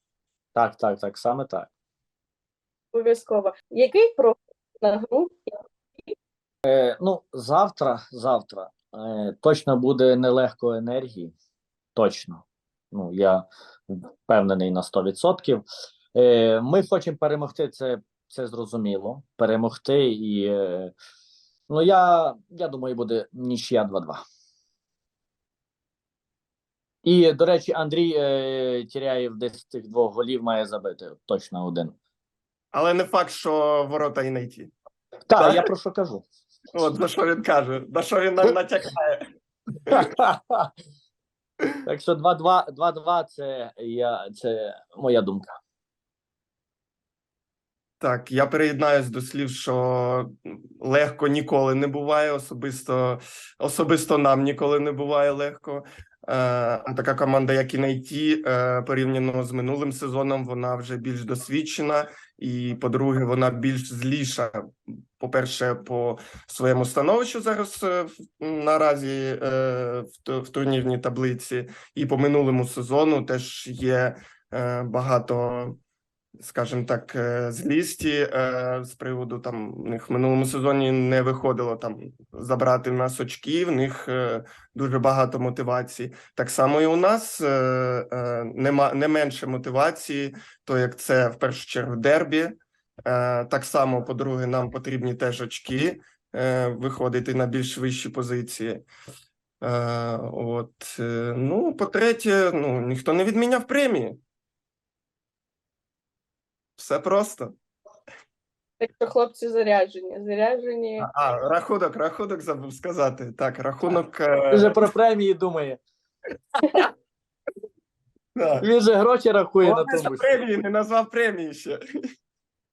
Так, так, так, саме так. Обов'язково. Який прогноз на гру? Е, ну, завтра, завтра е, точно буде нелегко енергії. Точно. Ну, я впевнений на 100%. Е, ми хочемо перемогти, це, це зрозуміло. Перемогти і. Е, ну, я, я думаю, буде нічия 2-2. І, до речі, Андрій е, Тіряєв десь з цих двох голів має забити точно один. Але не факт, що ворота і не йти. Так, Так? я про що кажу. От за що він каже, на що він нам натякає. Так що 2-2 2-2 це я це моя думка. Так, я приєднаюсь до слів, що легко ніколи не буває. Особисто, особисто нам ніколи не буває легко. Е, така команда, як і найті, е, порівняно з минулим сезоном, вона вже більш досвідчена, і по-друге, вона більш зліша. По-перше, по своєму становищу зараз е, наразі в турнірній таблиці, і по минулому сезону теж є багато, скажімо так, е, злісті е, з приводу там у них в минулому сезоні не виходило там забрати в нас очки, в них е, дуже багато мотивації. Так само і у нас нема не менше мотивації, то як це в першу чергу дербі. Так само, по-друге, нам потрібні теж очки виходити на більш вищі позиції. От, ну, по-третє, ну, ніхто не відміняв премії. Все просто. Так що хлопці заряджені. Заряджені. А, рахунок, рахунок забув сказати. Так, рахунок. е, Він же про премії думає. Він же гроші рахує на тому. премії, не назвав премії ще.